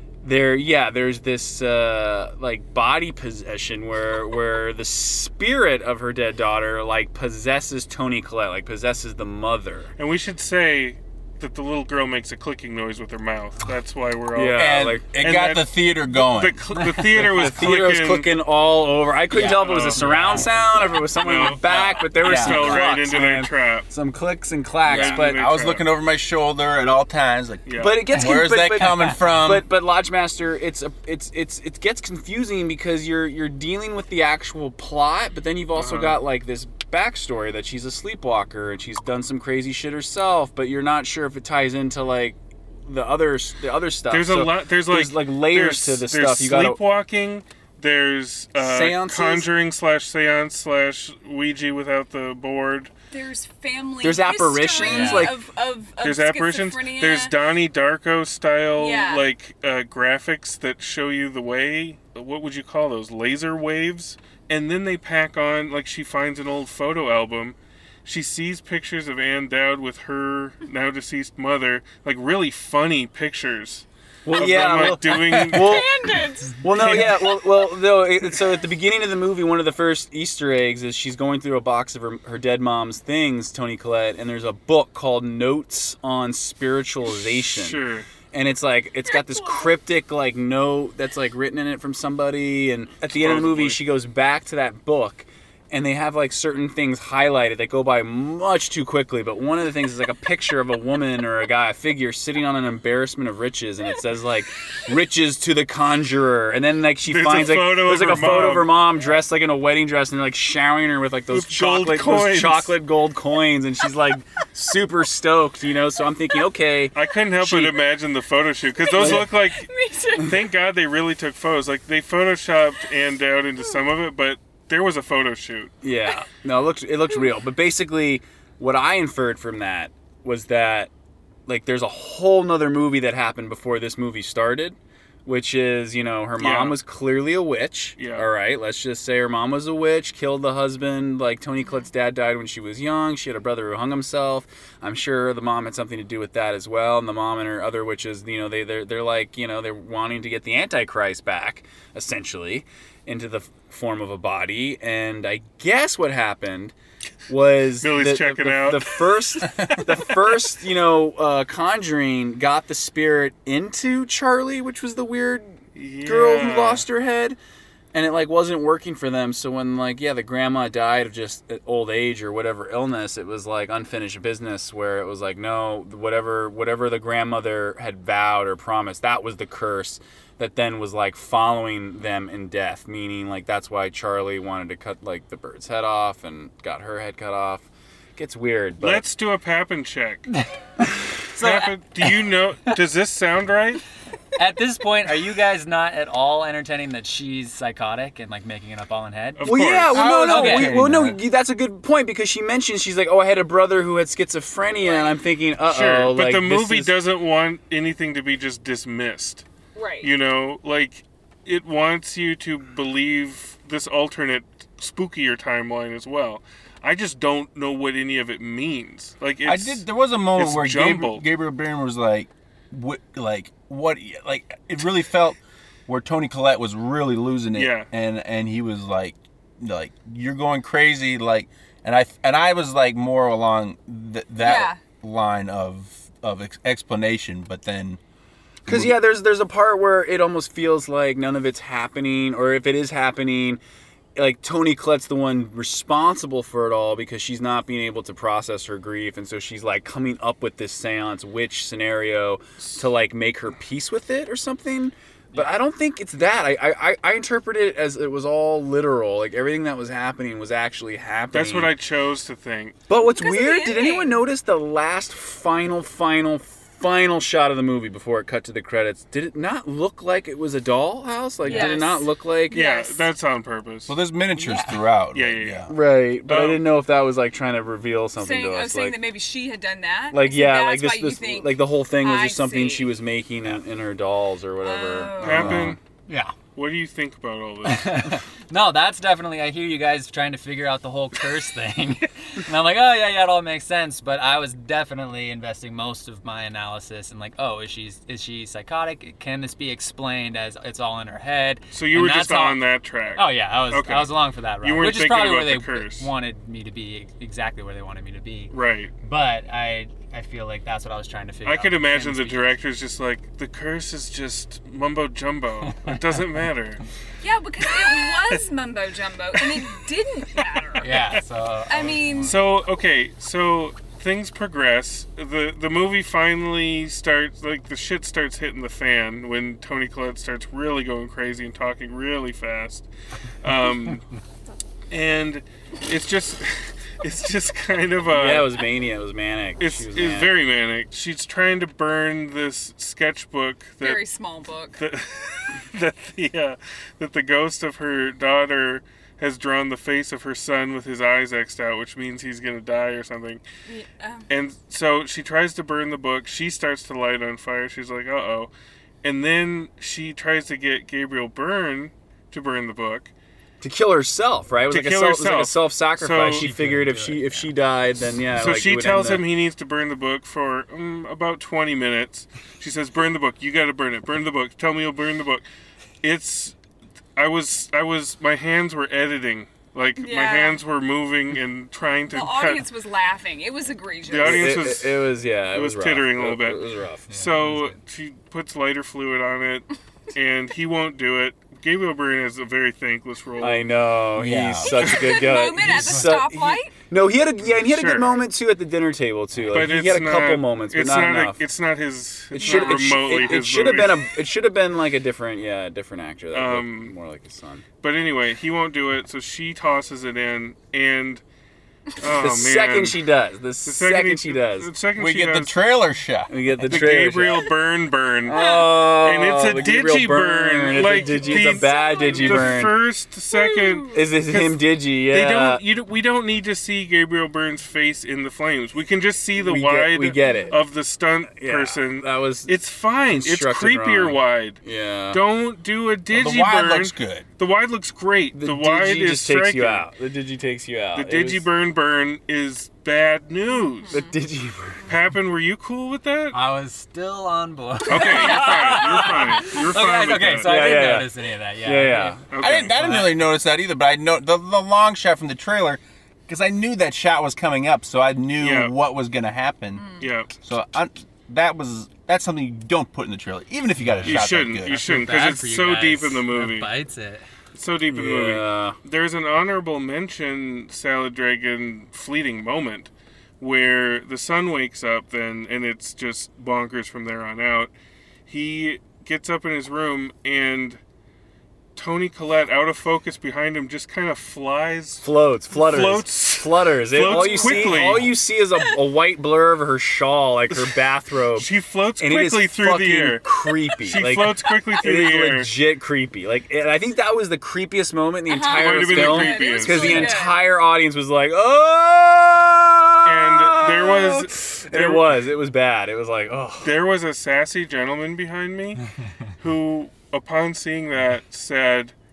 there yeah, there's this uh, like body possession where where the spirit of her dead daughter like possesses Toni Collette, like possesses the mother. And we should say that the little girl makes a clicking noise with her mouth. That's why we're all. Yeah, And like it got the theater going. The, cl- the theater was the theater was clicking. clicking all over. I couldn't Yeah. tell if it was a surround sound or if it was someone in No. the back, but there were Yeah. some Fell right clucks, into their man. trap. Some clicks and clacks, Yeah, but I was trap. looking over my shoulder at all times, like, but it gets where's but- that but- coming from? But but Lodgemaster, it's a, it's it's it gets confusing because you're you're dealing with the actual plot, but then you've also Uh-huh. got like this backstory that she's a sleepwalker and she's done some crazy shit herself, but you're not sure if it ties into like the other the other stuff. There's a lot. There's like like layers there's- to the there's stuff. You gotta sleepwalking. There's uh, Seances? conjuring slash seance slash Ouija without the board. There's family. There's history apparitions, like- of, of, of There's apparitions. There's Donnie Darko style Yeah. like uh, graphics that show you the way. What would you call those? Laser waves. And then they pack on like she finds an old photo album. She sees pictures of Ann Dowd with her now deceased mother, like really funny pictures. Well, of yeah, them, like well- doing well, Well, no, yeah, well, well, no. It, so at the beginning of the movie, one of the first Easter eggs is she's going through a box of her, her dead mom's things, Tony Collette, and there's a book called Notes on Spiritualization. Sure. And it's like it's got this cryptic like note that's like written in it from somebody, and at the end of the movie, she goes back to that book. And they have like certain things highlighted that go by much too quickly. But one of the things is like a picture of a woman or a guy, a figure sitting on an embarrassment of riches, and it says like "riches to the conjurer." And then like she There's finds like photo there's of like a her photo of her mom dressed like in a wedding dress, and they're like showering her with like those With chocolate coins. those chocolate gold coins, and she's like super stoked, you know. So I'm thinking, okay, I couldn't help but imagine the photo shoot because those look like. Thank God they really took photos. Like they photoshopped Ann Dowd into some of it, but there was a photo shoot. Yeah. No, it looked it looked real. But basically what I inferred from that was that like there's a whole nother movie that happened before this movie started. Which is, you know, her mom Yeah. was clearly a witch. Yeah. All right. Let's just say her mom was a witch, killed the husband. Like Toni Collette's dad died when she was young. She had a brother who hung himself. I'm sure the mom had something to do with that as well. And the mom and her other witches, you know, they they're, they're like, you know, they're wanting to get the Antichrist back, essentially, into the form of a body. And I guess what happened was Billy's the, checking the, out. the first the first you know uh, conjuring got the spirit into charlie which was the weird girl who lost her head and it like wasn't working for them so when like yeah the grandma died of just old age or whatever illness it was like unfinished business where it was like no whatever whatever the grandmother had vowed or promised that was the curse that then was like following them in death meaning like that's why charlie wanted to cut like the bird's head off and got her head cut off gets weird but Let's do a Papin check. Papin, do you know? Does this sound right? At this point, are you guys not at all entertaining that she's psychotic and like making it up all in head? well, yeah, well, no, no, Okay. we- well, no. That's a good point because she mentions she's like, "Oh, I had a brother who had schizophrenia," and I'm thinking, "Uh oh." Sure, but like, the movie is- doesn't want anything to be just dismissed. Right. You know, like it wants you to believe this alternate spookier timeline as well. I just don't know what any of it means. Like it's, I did. There was a moment where Gabriel, jumbled. Gabriel Byrne was like, "What? Like what? Like it really felt where Toni Collette was really losing it. Yeah. And and he was like, like you're going crazy. Like, and I and I was like more along th- that line of of ex- explanation, but then. Because yeah, there's there's a part where it almost feels like none of it's happening, or if it is happening, like Toni Collette's the one responsible for it all because she's not being able to process her grief, and so she's like coming up with this seance witch scenario to like make her peace with it or something. But I don't think it's that. I, I I- I interpret it as it was all literal. Like everything that was happening was actually happening. That's what I chose to think. But what's Because of the weird? Did ending. anyone notice the last final, final, final shot of the movie before it cut to the credits, did it not look like it was a dollhouse? Like, did it not look like? Yeah, that's on purpose. Well, there's miniatures throughout. Yeah, yeah, yeah. Right, but I Oh. didn't know if that was like trying to reveal something saying, to I us. was saying that maybe she had done that. like yeah, that's like this, why you this think, like the whole thing was I just something see. she was making in, in her dolls or whatever. Oh. Happen. Yeah. What do you think about all this? No, that's definitely. I hear you guys trying to figure out the whole curse thing, and I'm like, oh yeah, yeah, it all makes sense. But I was definitely investing most of my analysis in like, oh, is she is she psychotic? Can this be explained as it's all in her head? So you And were just on that track. Oh yeah, I was. Okay. I was along for that You ride, weren't which is thinking probably where about they the curse. wanted me to be exactly where they wanted me to be. Right. But I I feel like that's what I was trying to figure I out. I could Can imagine the director's just like, the curse is just mumbo jumbo. It doesn't matter. Yeah, because it was mumbo jumbo and it didn't matter. Yeah. So I mean, So okay, so things progress. the The movie finally starts. Like the shit starts hitting the fan when Toni Collette starts really going crazy and talking really fast, um, and it's just it's just kind of a yeah, it was mania. It was manic. It's, She was it's manic. very manic. She's trying to burn this sketchbook that very small book. that, that the uh, that the ghost of her daughter has drawn the face of her son with his eyes xed out, which means he's gonna die or something. Yeah, um, And so she tries to burn the book. She starts to light on fire. She's like, "Uh oh," and then she tries to get Gabriel Byrne to burn the book. To kill herself, right? It was, To like a, kill self, it was like a herself. self-sacrifice. So- she figured if she if she died, then yeah. so like, she tells him the- he needs to burn the book for um, about 20 minutes. She says, "Burn the book. You got to burn it. Burn the book. Tell me you'll burn the book." It's I was I was my hands were editing. Like my hands were moving and trying to the cut- audience was laughing. It was egregious. The audience It- was it- it was- yeah, it it was was tittering a little bit. it was rough. Yeah, so she puts lighter fluid on it, and he won't do it. Gabriel Byrne is a very thankless role. I know Yeah. he's such a good guy. moment at the su- stoplight. No, he had a yeah, and he had a good moment too at the dinner table too. Like, but he it's had a not, couple moments, but it's not, not, enough. A, it's not his. it should not it, remotely it, it his should have been a it should have been like a different yeah a different actor that Um, more like his son. But anyway, he won't do it, so she tosses it in, and oh the man, second she does, the, second second, he- she does, the second We she get the trailer shot. we get the, the trailer Gabriel shot. Burn burn. Oh, and it's a oh, digi burn. It's Like a digi, it's these- a bad digi burn. the first second Is this 'cause him digi? Yeah. They don't. You we don't need to see Gabriel Byrne's face in the flames. We can just see the We get- wide we get it. of the stunt Yeah, person. that was It's fine. It's creepier wrong. wide. Yeah. Don't do a digi Well, the wide burn. looks good. The wide looks great. The, the wide digi is just takes striking. you out. The digi takes you out. The digi was- burn burn is bad news. The digi burn. Pappin, were you cool with that? I was still on board. Okay, you're fine. You're fine. You're fine okay, with okay, that. so I Yeah, didn't yeah, yeah. notice any of that. Yeah. Yeah, yeah. Okay. I didn't. I didn't really notice that either. But I know the, the long shot from the trailer because I knew that shot was coming up, so I knew Yeah. what was going to happen. Hmm. Yeah. So I, that was that's something you don't put in the trailer, even if you got a shot. You shot shouldn't. that good. You shouldn't Bad because for it's you so guys. deep in the That movie. bites it. So deep in the movie. There's an honorable mention Salad Dragon fleeting moment where the son wakes up then and it's just bonkers from there on out. He gets up in his room and Toni Collette out of focus behind him just kind of flies Floats, flutters, Floats- flutters. It- all you quickly. see, all you see is a, a white blur of her shawl, like her bathrobe. She floats and it is quickly through the air. Creepy. She like, floats quickly through the air. legit creepy. Like, and I think that was the creepiest moment in the Uh-huh. Might entire have the film because Really the entire audience was like, "Oh!" And there was- And it was, it was bad. It was like, oh, There was a sassy gentleman behind me who, upon seeing that, said,